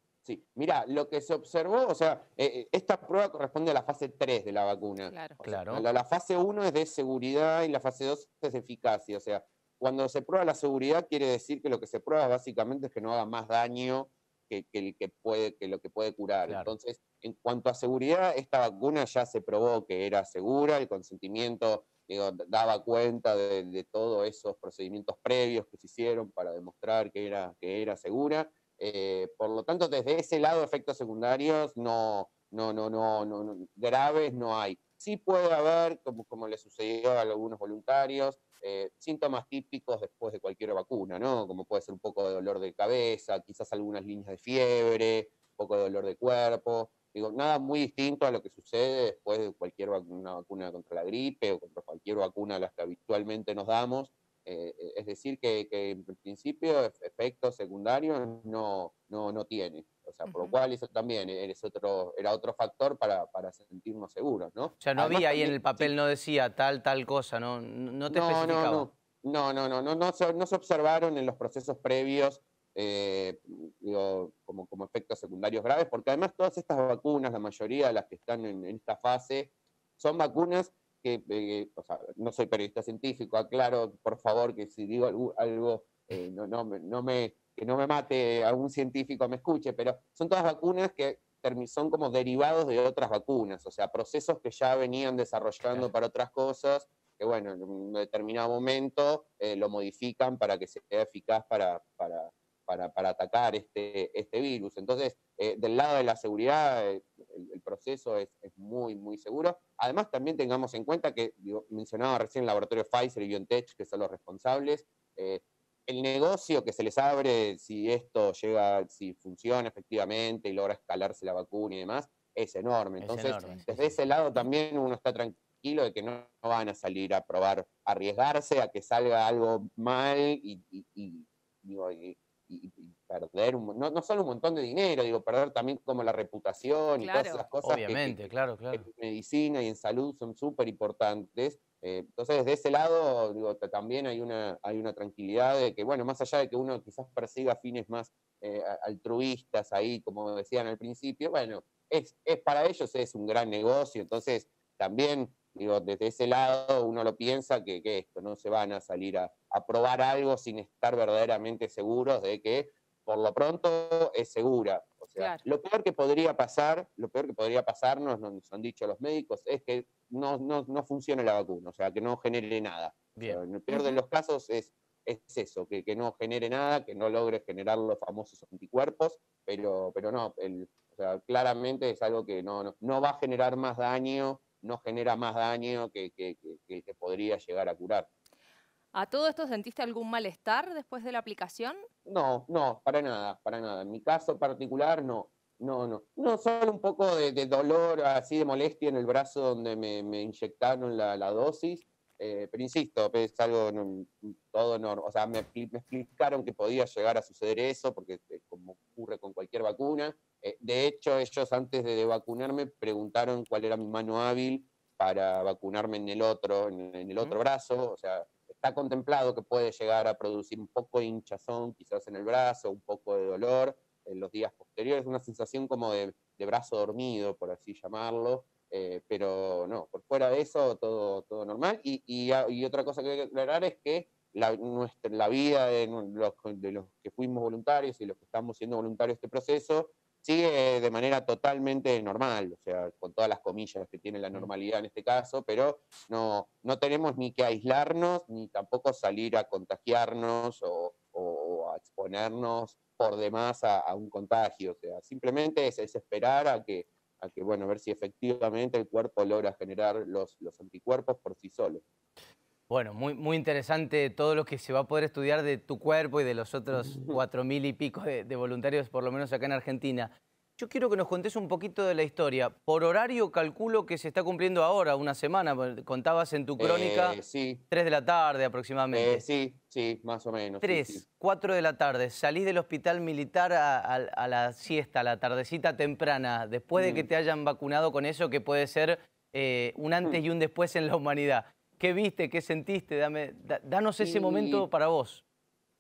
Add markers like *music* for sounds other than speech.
Sí, mira, lo que se observó, o sea, eh, eh, esta prueba corresponde a la fase 3 de la vacuna. Claro. claro. La, fase 1 es de seguridad y la fase 2 es de eficacia. O sea, cuando se prueba la seguridad quiere decir que lo que se prueba básicamente es que no haga más daño que, que, que puede, que lo que puede curar. Entonces, en cuanto a seguridad, esta vacuna ya se probó que era segura, el consentimiento daba cuenta de, todos esos procedimientos previos que se hicieron para demostrar que era, que era segura. Eh, por lo tanto, desde ese lado, efectos secundarios no, no, no, no, no, graves no hay. Sí puede haber, como, como le sucedió a algunos voluntarios, eh, síntomas típicos después de cualquier vacuna, ¿no? Como puede ser un poco de dolor de cabeza, quizás algunas líneas de fiebre, un poco de dolor de cuerpo. Digo, nada muy distinto a lo que sucede después de cualquier vacuna, vacuna contra la gripe o contra cualquier vacuna a las que habitualmente nos damos. Eh, eh, es decir, que, en principio efectos secundarios no, no, no tiene. O sea, por lo cual eso también eres otro, era otro factor para, para sentirnos seguros, ¿no? O sea, no había ahí en el papel, no decía tal, tal cosa, ¿no? No te no, especificaba. No, no, no, no, no, no, se, no se observaron en los procesos previos eh, digo, como, como efectos secundarios graves, porque además todas estas vacunas, la mayoría de las que están en esta fase, son vacunas que, eh, o sea, no soy periodista científico, aclaro por favor que si digo algo, eh, no, no, no, me, que no me mate algún científico me escuche, pero son todas vacunas que son como derivados de otras vacunas, o sea, procesos que ya venían desarrollando para otras cosas, que bueno, en un determinado momento eh, lo modifican para que sea eficaz para, para, para, atacar este, este virus. Entonces, eh, del lado de la seguridad, eh, el, proceso es, muy, muy seguro. Además, también tengamos en cuenta que, mencionaba recién el laboratorio Pfizer y BioNTech, que son los responsables, eh, el negocio que se les abre, si esto llega, si funciona efectivamente y logra escalarse la vacuna y demás, es enorme. Entonces, desde ese lado también uno está tranquilo de que no, van a salir a probar, a arriesgarse a que salga algo mal y, perder, no, solo un montón de dinero, digo, perder también como la reputación y todas esas cosas Obviamente, claro, claro. en medicina y en salud son súper importantes. Eh, entonces, desde ese lado, digo, también hay una, hay una tranquilidad de que, bueno, más allá de que uno quizás persiga fines más eh, altruistas ahí, como decían al principio, bueno, es, es, para ellos es un gran negocio, entonces también, digo, desde ese lado uno lo piensa que, que esto, no se van a salir a, a probar algo sin estar verdaderamente seguros de que por lo pronto es segura. O sea, lo peor que podría pasar, lo peor que podría pasarnos, nos han dicho los médicos, es que no, no, no funcione la vacuna, o sea, que no genere nada. en el peor de los casos es, es eso, que, que, no genere nada, que no logre generar los famosos anticuerpos, pero, pero no, el, o sea, claramente es algo que no, no, va a generar más daño, no genera más daño que, que, que, que podría llegar a curar. ¿A todo esto sentiste algún malestar después de la aplicación? No, no, para nada, para nada. En mi caso particular, no. No, no. No, solo un poco de, dolor, así de molestia en el brazo donde me, inyectaron la, dosis. Eh, pero insisto, es algo todo normal. O sea, me, explicaron que podía llegar a suceder eso, porque como ocurre con cualquier vacuna. Eh, de hecho, ellos antes de, vacunarme preguntaron cuál era mi mano hábil para vacunarme en el otro, en, en el otro brazo. O sea, está contemplado que puede llegar a producir un poco de hinchazón, quizás en el brazo, un poco de dolor en los días posteriores, una sensación como de, brazo dormido, por así llamarlo, eh, pero no, por fuera de eso todo, todo normal. Y, otra cosa que hay que aclarar es que la, nuestra, la vida de los, de los que fuimos voluntarios y los que estamos siendo voluntarios de este proceso sigue de manera totalmente normal, o sea, con todas las comillas que tiene la normalidad en este caso, pero no, no tenemos ni que aislarnos, ni tampoco salir a contagiarnos o, a exponernos por demás a, un contagio, o sea, simplemente es, esperar a que, a que, bueno, ver si efectivamente el cuerpo logra generar los, los anticuerpos por sí solo. Bueno, muy, muy interesante todo lo que se va a poder estudiar de tu cuerpo y de los otros *laughs* cuatro mil y pico de, voluntarios, por lo menos acá en Argentina. Yo quiero que nos contes un poquito de la historia. Por horario calculo que se está cumpliendo ahora, una semana. Contabas en tu crónica, eh, sí. tres de la tarde aproximadamente. Eh, sí, sí, más o menos. Tres, cuatro de la tarde. Salís del hospital militar a, la siesta, a la tardecita temprana, después de que mm. te hayan vacunado con eso que puede ser eh, un antes mm. y un después en la humanidad. ¿Qué viste? ¿Qué sentiste? Dame, danos ese momento para vos.